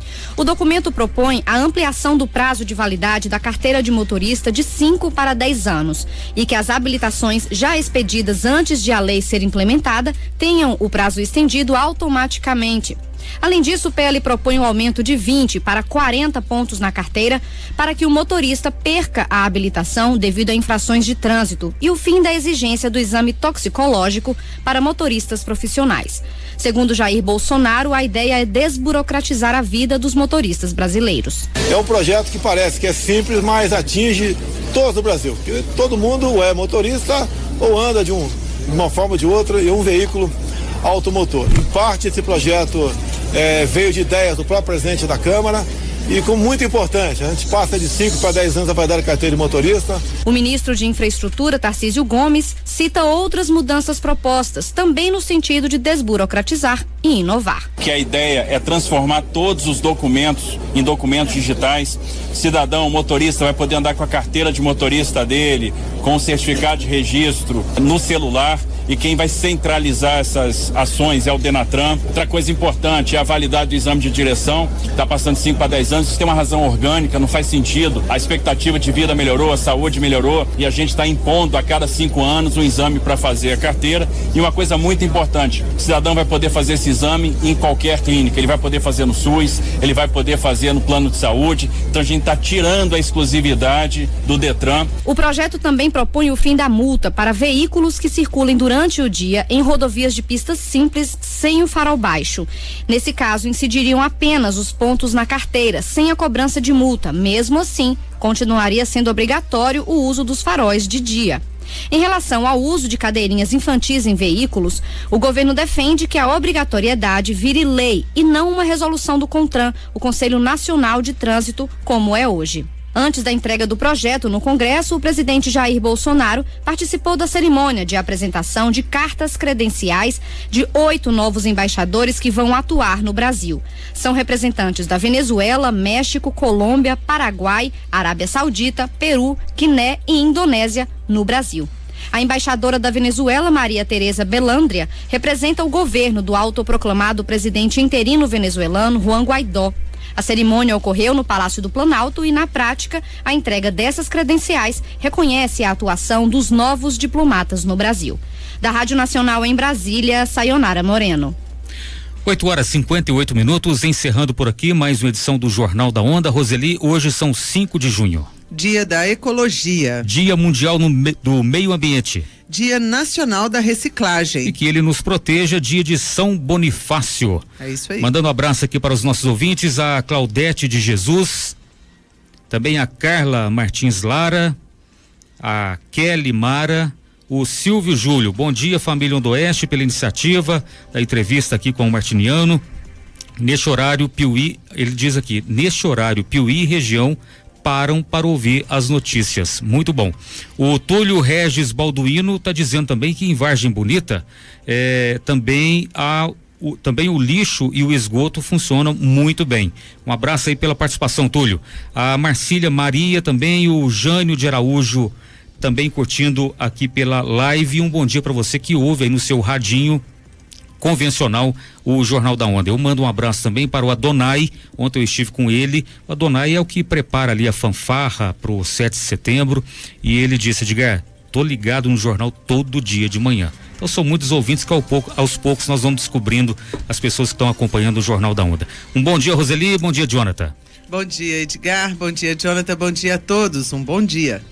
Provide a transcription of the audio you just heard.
O documento propõe a ampliação do prazo de validade da carteira de motorista de 5 para 10 anos e que as habilitações já expedidas antes de a lei ser implementada tenham o prazo estendido automaticamente. Além disso, o PL propõe um aumento de 20 para 40 pontos na carteira para que o motorista perca a habilitação devido a infrações de trânsito e o fim da exigência do exame toxicológico para motoristas profissionais. Segundo Jair Bolsonaro, a ideia é desburocratizar a vida dos motoristas brasileiros. É um projeto que parece que é simples, mas atinge todo o Brasil. Todo mundo é motorista ou anda de, um, uma forma ou de outra em um veículo automotor. Em parte, esse projeto é, veio de ideias do próprio presidente da Câmara e como muito importante, a gente passa de 5 para 10 anos a validade da carteira de motorista. O ministro de Infraestrutura, Tarcísio Gomes, cita outras mudanças propostas, também no sentido de desburocratizar e inovar. Que a ideia é transformar todos os documentos em documentos digitais. Cidadão, motorista vai poder andar com a carteira de motorista dele, com o certificado de registro no celular e quem vai centralizar essas ações é o Denatran. Outra coisa importante é a validade do exame de direção, está passando 5 para 10 anos, isso tem uma razão orgânica, não faz sentido. A expectativa de vida melhorou, a saúde melhorou e a gente está impondo a cada cinco anos um exame para fazer a carteira. E uma coisa muito importante: o cidadão vai poder fazer esse exame em qualquer clínica, ele vai poder fazer no SUS, ele vai poder fazer no plano de saúde. Então a gente está tirando a exclusividade do Detran. O projeto também propõe o fim da multa para veículos que circulem durante durante o dia em rodovias de pistas simples sem o farol baixo. Nesse caso, incidiriam apenas os pontos na carteira, sem a cobrança de multa. Mesmo assim, continuaria sendo obrigatório o uso dos faróis de dia. Em relação ao uso de cadeirinhas infantis em veículos, o governo defende que a obrigatoriedade vire lei e não uma resolução do CONTRAN, o Conselho Nacional de Trânsito, como é hoje. Antes da entrega do projeto no Congresso, o presidente Jair Bolsonaro participou da cerimônia de apresentação de cartas credenciais de oito novos embaixadores que vão atuar no Brasil. São representantes da Venezuela, México, Colômbia, Paraguai, Arábia Saudita, Peru, Guiné e Indonésia no Brasil. A embaixadora da Venezuela, Maria Tereza Belandria, representa o governo do autoproclamado presidente interino venezuelano Juan Guaidó. A cerimônia ocorreu no Palácio do Planalto e, na prática, a entrega dessas credenciais reconhece a atuação dos novos diplomatas no Brasil. Da Rádio Nacional em Brasília, Sayonara Moreno. 8 horas 58 minutos, encerrando por aqui mais uma edição do Jornal da Onda. Roseli, hoje são 5 de junho. Dia da Ecologia. Dia Mundial do Meio Ambiente. Dia Nacional da Reciclagem. E que ele nos proteja, dia de São Bonifácio. É isso aí. Mandando um abraço aqui para os nossos ouvintes, a Claudete de Jesus, também a Carla Martins Lara, a Kelly Mara, o Silvio Júlio. Bom dia, família Oeste, pela iniciativa da entrevista aqui com o Martiniano. Neste horário, Piuí, ele diz aqui, neste horário, Piuí região param para ouvir as notícias. Muito bom. O Túlio Regis Balduino está dizendo também que em Vargem Bonita é, também há o, também o lixo e o esgoto funcionam muito bem. Um abraço aí pela participação, Túlio. A Marcília Maria também, o Jânio de Araújo também curtindo aqui pela live. Um bom dia para você que ouve aí no seu radinho convencional, o Jornal da Onda. Eu mando um abraço também para o Adonai. Ontem eu estive com ele. O Adonai é o que prepara ali a fanfarra para o 7 de setembro. E ele disse: Edgar, tô ligado no jornal todo dia de manhã. Então são muitos ouvintes que ao pouco, aos poucos nós vamos descobrindo as pessoas que estão acompanhando o Jornal da Onda. Um bom dia, Roseli, bom dia, Jonathan. Bom dia, Edgar. Bom dia, Jonathan. Bom dia a todos. Um bom dia.